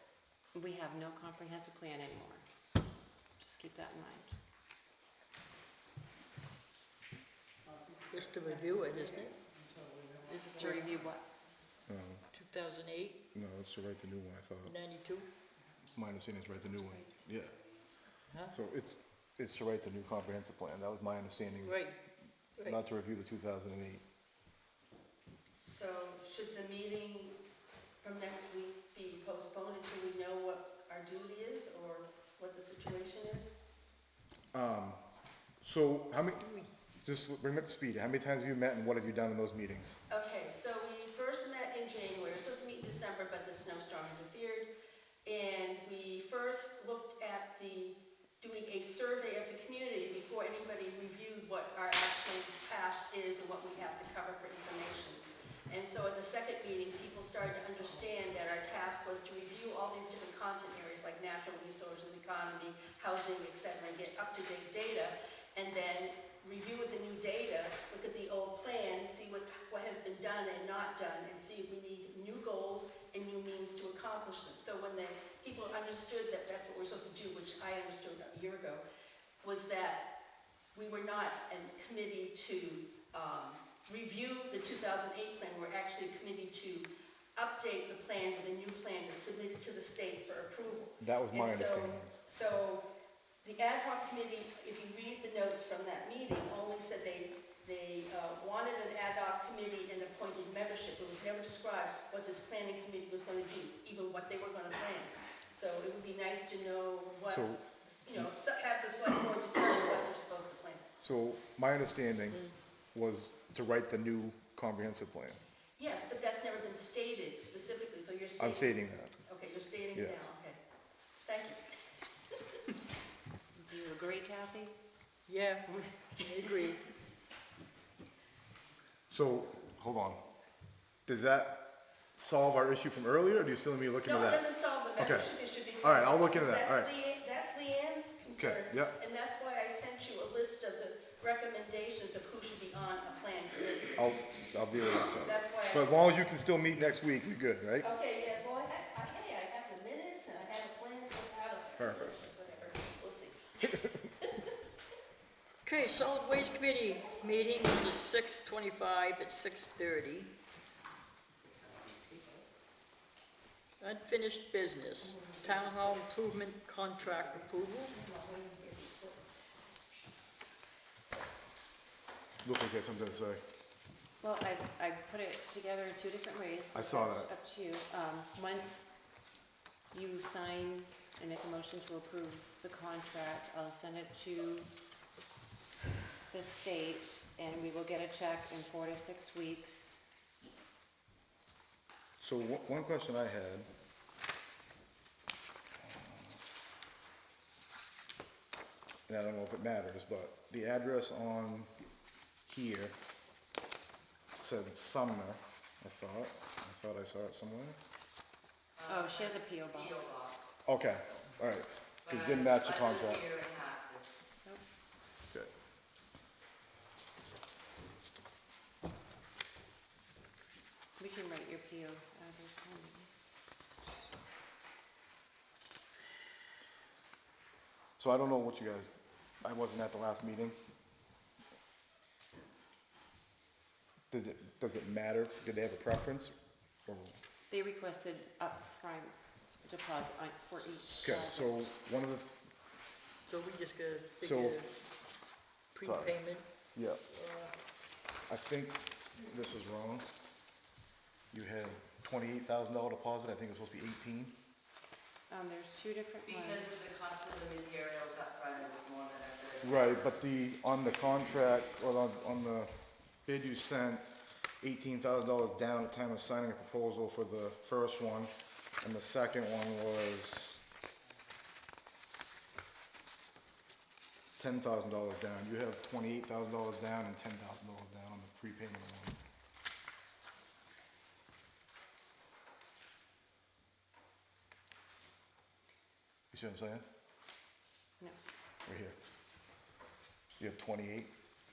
We have no comprehensive plan anymore. Just keep that in mind. It's to review it, isn't it? Is it to review what? No, 2008, uh, no, it's to write the new one, I thought. 92? My understanding is write the new one, yeah. Huh? So it's, it's to write the new comprehensive plan, that was my understanding, Right, right. not to review the two thousand and eight. So should the meeting from next week be postponed until we know what our duty is or what the situation is? Um, so how many, just bring me up to speed, how many times have you met and what have you done in those meetings? Okay, so we first met in January, we were supposed to meet in December, but the snowstorm interfered. And we first looked at the, doing a survey of the community before anybody reviewed what our actual task is and what we have to cover for information. And so at the second meeting, people started to understand that our task was to review all these different content areas like natural resources, economy, housing, et cetera, and get up-to-date data. And then review with the new data, look at the old plan, see what, what has been done and not done, and see if we need new goals and new means to accomplish them. So when the people understood that that's what we're supposed to do, which I understood a year ago, was that we were not a committee to um, review the 2008 plan, we're actually a committee to update the plan with a new plan to submit it to the state for approval. That was my um, And so- understanding. So the ad hoc committee, if you read the notes from that meeting, only said they, they uh, wanted an ad hoc committee and appointed membership. It was never described what this planning committee was going to do, even what they were going to plan. So it would be nice to know what, So- you know, so- have the select board determine what they're supposed to plan. So my understanding Mm. was to write the new comprehensive plan. Yes, but that's never been stated specifically, so you're stating. I'm stating that. Okay, you're stating it Yes. now, okay. Thank you. Do you agree, Kathy? Yeah, I agree. So, hold on. Does that solve our issue from earlier, or do you still need me to look into No, it that? doesn't solve the Okay. membership issue because. All right, I'll look into that. All That's Leanne, that's Leanne's concern. yep. And that's why I sent you a list of the recommendations of who should be on a plan committee. I'll, I'll deal with that. some. That's why I- But as long as you can still meet next week, you're good, right? Okay, yeah, boy, I, I, hey, I have the minutes and I have a plan that's out of there. Perfect. Whatever, we'll see. Okay, solid waste committee meeting is six twenty-five at six thirty. Unfinished business, town hall improvement contract approval. Look like you have something to say. Well, I, I put it together in two different ways. so I saw it's that. Up to you. Um, once you sign and make a motion to approve the contract, I'll send it to the state and we will get a check in four to six weeks. So one, one question I had. And I don't know if it matters, but the address on here said Sumner, I thought. I thought I saw it somewhere. Oh, she has a PO box. Okay, all right. 'Cause It didn't match the contract. Nope. Good. We can write your PO address on. So I don't know what you guys, I wasn't at the last meeting. Did it, does it matter? Did they have a preference? Or, They requested upfront deposit on, for each. okay, project. so one of the, So we just gotta So- figure sorry. prepayment. yeah, uh, I think this is wrong. You had twenty-eight thousand dollar deposit, I think it was supposed to be eighteen. Um, there's two different Because ones. of the cost of the materials upfront, it was more than I could. Right, but the, on the contract, or on, on the bid you sent, eighteen thousand dollars down at time of signing a proposal for the first one, and the second one was ten thousand dollars down, you have twenty-eight thousand dollars down and ten thousand dollars down on the prepayment one. You see what I'm saying? No. Right here. You have twenty-eight